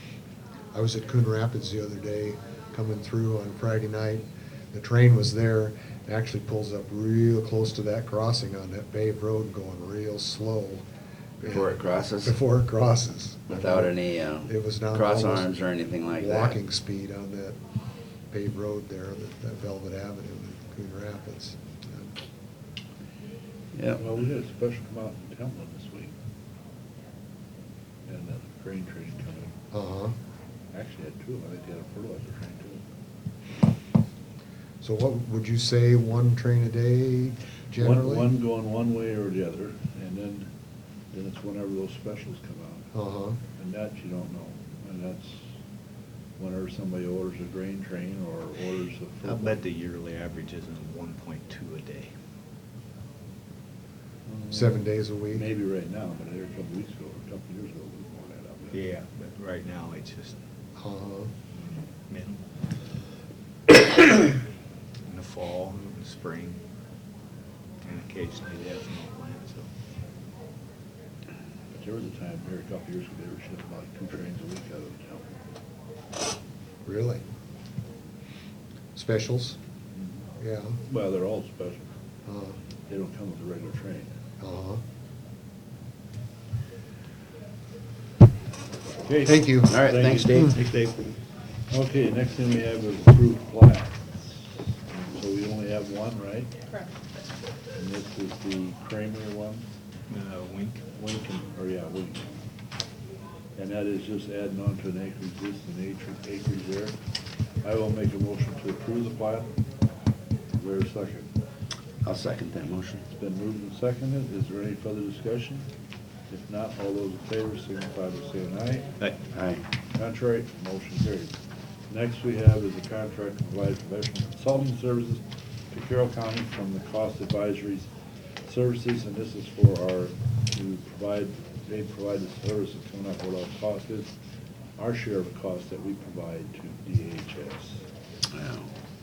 I was at Coon Rapids the other day, coming through on Friday night. The train was there, it actually pulls up real close to that crossing on that paved road, going real slow. Before it crosses? Before it crosses. Without any uh, It was not. cross almost arms or anything like that. Walking speed on that paved road there, that that Velvet Avenue in Coon Rapids. Yep. Well, we had a special come out in Templin this week. And then a grain train coming. Uh-huh. Actually had two, I think they had a fertilizer train too. So what, would you say one train a day generally? One, one going one way or the other, and then, then it's whenever those specials come out. Uh-huh, And that you don't know. And that's whenever somebody orders a grain train or orders a. I fertilizer. bet the yearly average isn't one point two a day. seven days a week? Mm. Maybe right now, but there a couple weeks ago, or a couple years ago, we were that up. Yeah, but right now it's just Uh-huh, minimal. In the fall, in the spring, and occasionally the ethanol plant, so. But there was a time here a couple years ago, they were shipping about two trains a week out of Templin. really? Specials? Yeah, Well, they're all special. uh, They don't come with a regular train. uh-huh. Okay. Thank you. All right, Thank thanks, you. Dave. Thanks, Dave. Okay, next thing we have is approved plats. So we only have one, right? Correct. And this is the Kramer one, Uh, wink. Winkin, or yeah, Wink. And that is just adding on to an acre existing acre, acreage there. I will make a motion to approve the plat. Where a second? I'll second that motion. It's been moved and seconded. Is there any further discussion? If not, all those in favor signify by saying aye. But Aye. Contrary, motion carried. Next we have is a contract to provide professional consulting services to Carroll County from the cost advisories services, and this is for our, to provide, they provide the service of coming up with our cost is, our share of the cost that we provide to DHS. Wow.